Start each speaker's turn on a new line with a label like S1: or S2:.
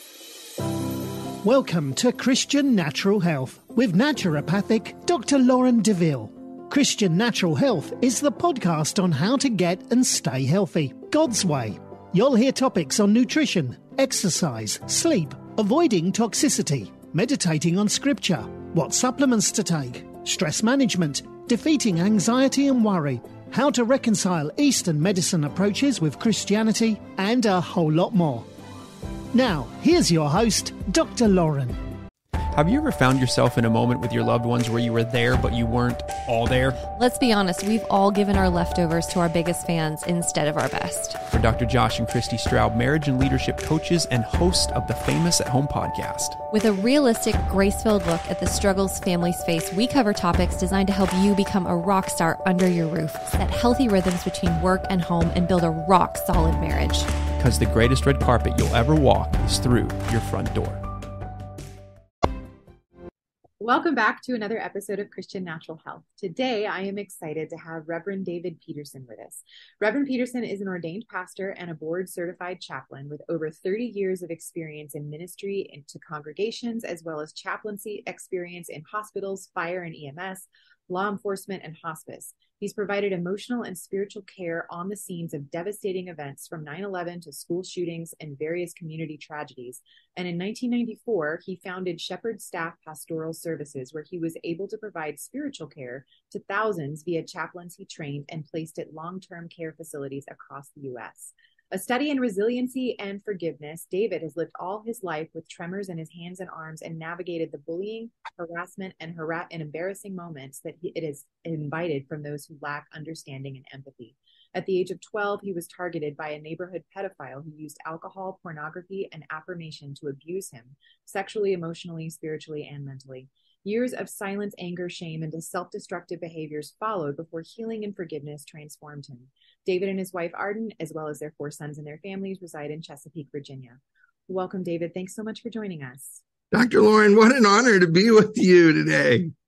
S1: Welcome to Christian Natural Health with naturopathic Dr. Lauren Deville. Christian Natural Health is the podcast on how to get and stay healthy God's way. You'll hear topics on nutrition, exercise, sleep, avoiding toxicity, meditating on scripture, what supplements to take, stress management, defeating anxiety and worry, how to reconcile Eastern medicine approaches with Christianity, and a whole lot more. Now, here's your host, Dr. Lauren.
S2: Have you ever found yourself in a moment with your loved ones where you were there, but you weren't all there?
S3: Let's be honest, we've all given our leftovers to our biggest fans instead of our best.
S2: For Dr. Josh and Christy Straub, marriage and leadership coaches and host of the Famous at Home podcast.
S3: With a realistic, grace filled look at the struggles families face, we cover topics designed to help you become a rock star under your roof, set healthy rhythms between work and home, and build a rock solid marriage.
S2: Because the greatest red carpet you'll ever walk is through your front door.
S4: Welcome back to another episode of Christian Natural Health. Today, I am excited to have Reverend David Peterson with us. Reverend Peterson is an ordained pastor and a board certified chaplain with over 30 years of experience in ministry into congregations, as well as chaplaincy experience in hospitals, fire and EMS, law enforcement, and hospice. He's provided emotional and spiritual care on the scenes of devastating events from 9 11 to school shootings and various community tragedies. And in 1994, he founded Shepherd's Staff Pastoral Services, where he was able to provide spiritual care to thousands via chaplains he trained and placed at long term care facilities across the U.S. A study in resiliency and forgiveness, David has lived all his life with tremors in his hands and arms and navigated the bullying, harassment, and, har- and embarrassing moments that he, it has invited from those who lack understanding and empathy. At the age of 12, he was targeted by a neighborhood pedophile who used alcohol, pornography, and affirmation to abuse him sexually, emotionally, spiritually, and mentally. Years of silence, anger, shame, and self destructive behaviors followed before healing and forgiveness transformed him. David and his wife Arden, as well as their four sons and their families, reside in Chesapeake, Virginia. Welcome, David. Thanks so much for joining us.
S5: Dr. Lauren, what an honor to be with you today.